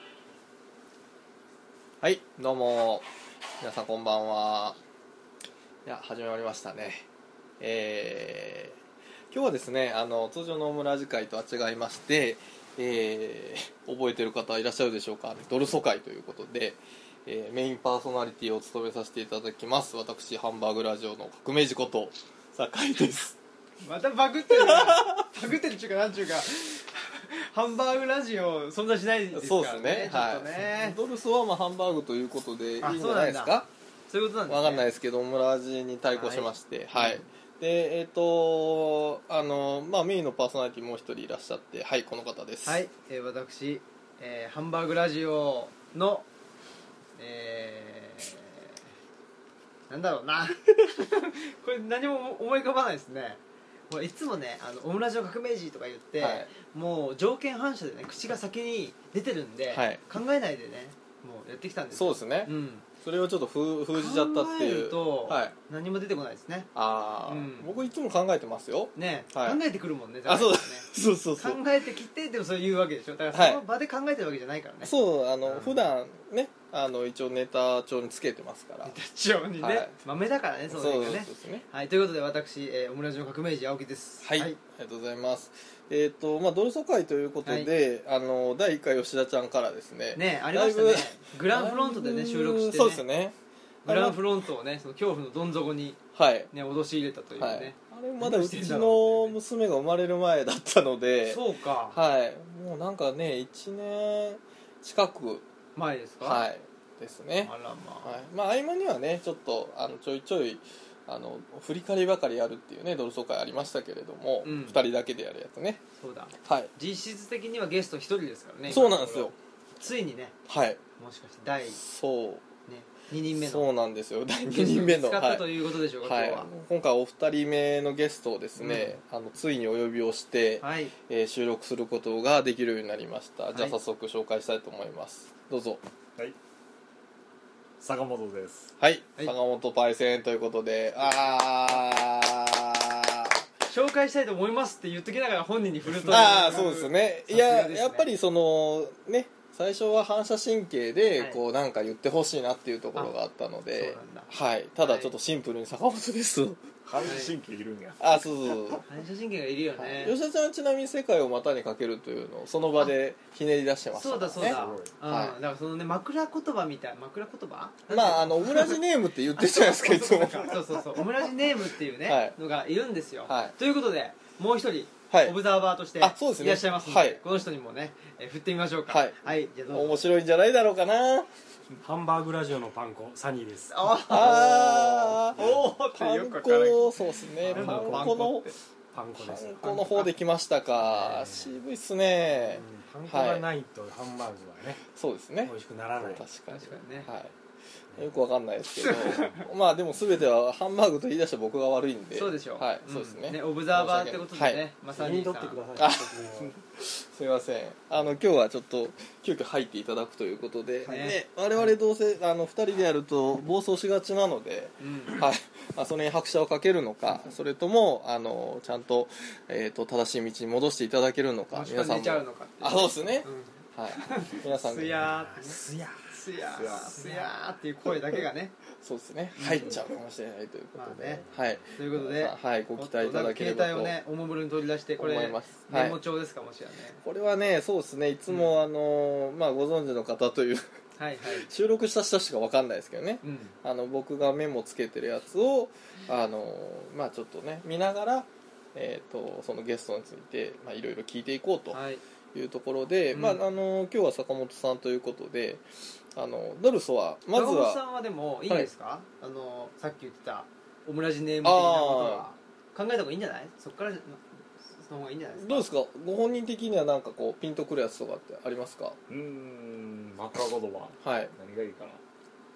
はいどうも皆さんこんばんはいや始まりましたねえー今日はですねあの通常のオムラジ会とは違いまして、えー覚えてる方いらっしゃるでしょうかドルソ会ということで、えーメインパーソナリティを務めさせていただきます私ハンバーグラジオの革命児こと酒井ですまたバグってるバグってるっちゅうかなんちゅうかハンバーグラジオ存在しないですそうかですらねねはちょっとねいドルソはまあハンバーグということでいいんじゃあないですそうなんかそういうことなんです、ね、わかんないいですけどオムラジに対抗しましてははいい、でえっ、とあのまあメインのパーソナリティもう一人いらっしゃってはいこの方ですはい、えー私、えーハンバーグラジオのえーなんだろうな これ何も思い浮かばないですねもういつもねあのオムラジオ革命児とか言って、はいもう条件反射でね口が先に出てるんで、はい考えないでねもうやってきたんですよそうですね、うんそれをちょっと封封じちゃったって考えいるうとはい何も出てこないですねああ、うん僕いつも考えてますよね、はい考えてくるもんねあそうだだからねそうそうそう考えてきてでもそれ言うわけでしょだかはらいその場で考えてるわけじゃないからね、そうあの、うん普段ねあの一応ネタ帳につけてますから一応にね、はい豆だからねそのそ辺うそがうねですねはいということで私、えーオムラジオ革命児青木ですはい、ありがとうございますえっ、とまあドルソ会ということで、あの第1回吉田ちゃんからですねねありましたねだいぶグランフロントでね収録して、ね、そうですねグランフロントをねその恐怖のどん底にはいね脅し入れたというね、はい、あれまだうちの娘が生まれる前だったのでそうか、はいもうなんかね1年近く前ですか、はいですあね、らまあ、はい、まあ合間にはねちょっとあのちょいちょいあの振り返りばかりやるっていうね同窓会ありましたけれども、うん2人だけでやるやつねそうだはい実質的にはゲスト一人ですからねそうなんです今のよところついにねはいもしかして第、ね、そう2人目のそうなんですよ第2人目の使ったはいということでしょうか、はい今、今回お二人目のゲストをですね、あのついにお呼びをして、日ははいえー収録することができるようになりました、いじゃあ早速紹介したいと思いますどうぞはい坂本ですはい、はい坂本パイセンということであー紹介したいと思いますって言っときながら本人に振るとあーそうですねいさすやがですねやっぱりそのね最初は反射神経ではいこうなんか言ってほしいなっていうところがあったのあそうでなんだ、はい、ただちょっとシンプルに坂本です、 反射神経いるんや、あそうそうそう反射神経がいるよね吉田ちゃんはちなみに「世界を股にかける」というのをその場でひねり出してましたそからねうだそうだ、ねうんはいだからそのね枕言葉みたい枕言葉まああののオムラジネームって言ってるじゃないですかいつもそうそうそうオムラジネームっていうね、はいのがいるんですよ、はいということでもう一人、はいオブザーバーとしていあそうですねらっしゃいますのではいこの人にもね、えー振ってみましょうかはいじゃあどうぞ面白いんじゃないだろうかなハンバーグラジオのパン粉サニーです。あーおーってパよンくわからない粉そうですねパなンんだろう粉のパン粉パです。ン粉の方で来ましたかえー渋いっすねパン粉がないとハンバーグはね、そうですね美味しくならない。確かに確かにねはいよくわかんないですけどまあでも全てはハンバーグと言い出した僕が悪いんでそうでしょはいんそうですねオブザーバーってことでね、はいまさ切りにさ取んってください。すいませんあの今日はちょっと急遽入っていただくということで、はいね、我々どうせあの2人でやると暴走しがちなので、うんはいまあ、それに拍車をかけるのかそれともあのちゃんと,、えー、と正しい道に戻していただけるのか持ち込んもでちゃうのかっていあそうですねう、ん はい、皆さんすやーってねすや。すやーすやーっていう声だけがねそうですね入っちゃうかもしれないということで、まあねはいということで皆さんはい、ご期待いただければ携と帯をねおもむろに取り出してこれ思いますはいメモ帳ですかもしれないこれはねそうですねいつも、あのまあ、ご存知の方というはいはい収録した人しかわかんないですけどねうんあの僕がメモつけてるやつをあのまあちょっとね見ながら、えー、とそのゲストについてまあいろいろ聞いていこうとはいいうところで、うんまあ、あの今日は坂本さんということであのドルソはまず山本さはんはでもいいですかあのさっき言ってたオムラジネーム的なことは考えた方がいいんじゃないそっからその方がいいんじゃないですかどうですかご本人的にはなんかこうピンとくるやつとかってありますかうーん枕言葉はい、何がいいかな